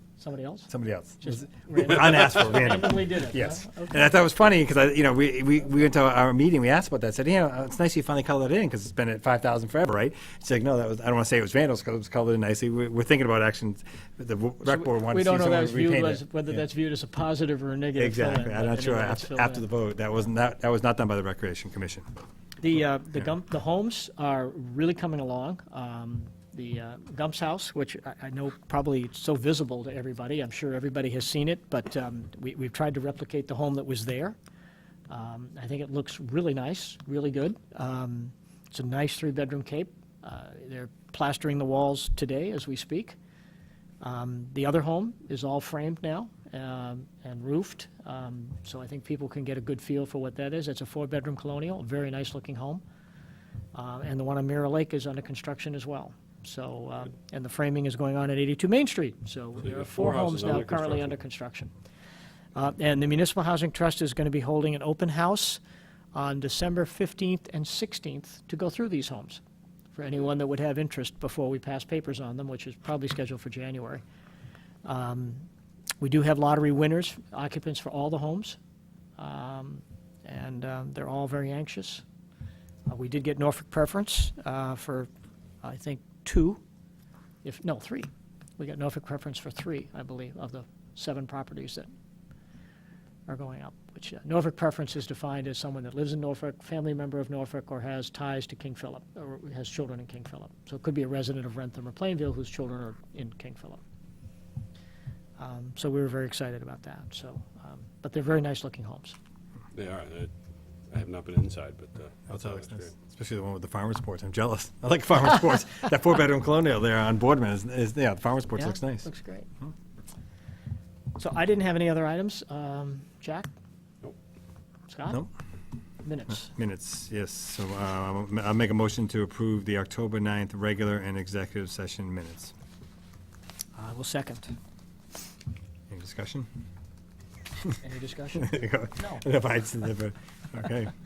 Somebody else? somebody else. Just It was random- Unasked for, random. Randomly did it? huh? Yes. Okay. And I thought it was funny because I, you know, we, we, we went to our meeting, we asked about that, said, you know, it's nice you finally colored it in because it's been at five thousand forever, right? She's like, no, that was, I don't want to say it was vandals because it was colored in nicely. We're, we're thinking about actions, the w- So rec board wanted we- to see We don't know someone that's viewed repaint as, it. whether Yeah. that's viewed as a positive or a negative fill-in. Exactly. I'm but not sure anyway, it's after, filled after in. the vote, that wasn't, that, that was not done by the Recreation Commission. The, uh, the Gump, the homes are really coming along. Um, The uh, Gump's house, which I, I know probably it's so visible to everybody, I'm sure everybody has seen it, but um, we, we've tried to replicate the home that was there. Um, I think it looks really nice, really good. Um, It's a nice three-bedroom cape. Uh, They're plastering the walls today as we speak. Um, The other home is all framed now um, and roofed, um, so I think people can get a good feel for what that is. It's a four-bedroom colonial, a very nice-looking home. Uh, And the one on Mirror Lake is under construction as well. So, uh, and the framing is going on at 82 Main Street, so there are got four four homes houses now under currently construction. under construction. Uh, And the Municipal Housing Trust is going to be holding an open house on December 15th and 16th to go through these homes for anyone that would have interest before we pass papers on them, which is probably scheduled for January. Um, We do have lottery winners, occupants for all the homes, um, and um, they're all very anxious. Uh, We did get Norfolk preference uh, for, I think, two, if, no, three. We got Norfolk preference for three, I believe, of the seven properties that are going up, which uh, Norfolk preference is defined as someone that lives in Norfolk, family member of Norfolk, or has ties to King Philip, or has children in King Philip. So it could be a resident of Rentham or Plainville whose children are in King Philip. Um, So we were very excited about that, so, um, but they're very nice-looking homes. They are. I- I have not been inside, but uh, outside looks Outside looks great. nice, Especially the one with the farmer sports. I'm jealous. I like farmer sports. That four-bedroom colonial there on Boardman is, is, yeah, the farmer sports Yeah, looks nice. Hmm. Looks great. So I didn't have any other items. Um, Jack? Nope. Scott? Nope. Minutes. Minutes, yes. So uh, I'll ma- I'll make a motion to approve the October 9th regular and executive session minutes. I will second. Any discussion? Any discussion? There you go. No. If I- Okay.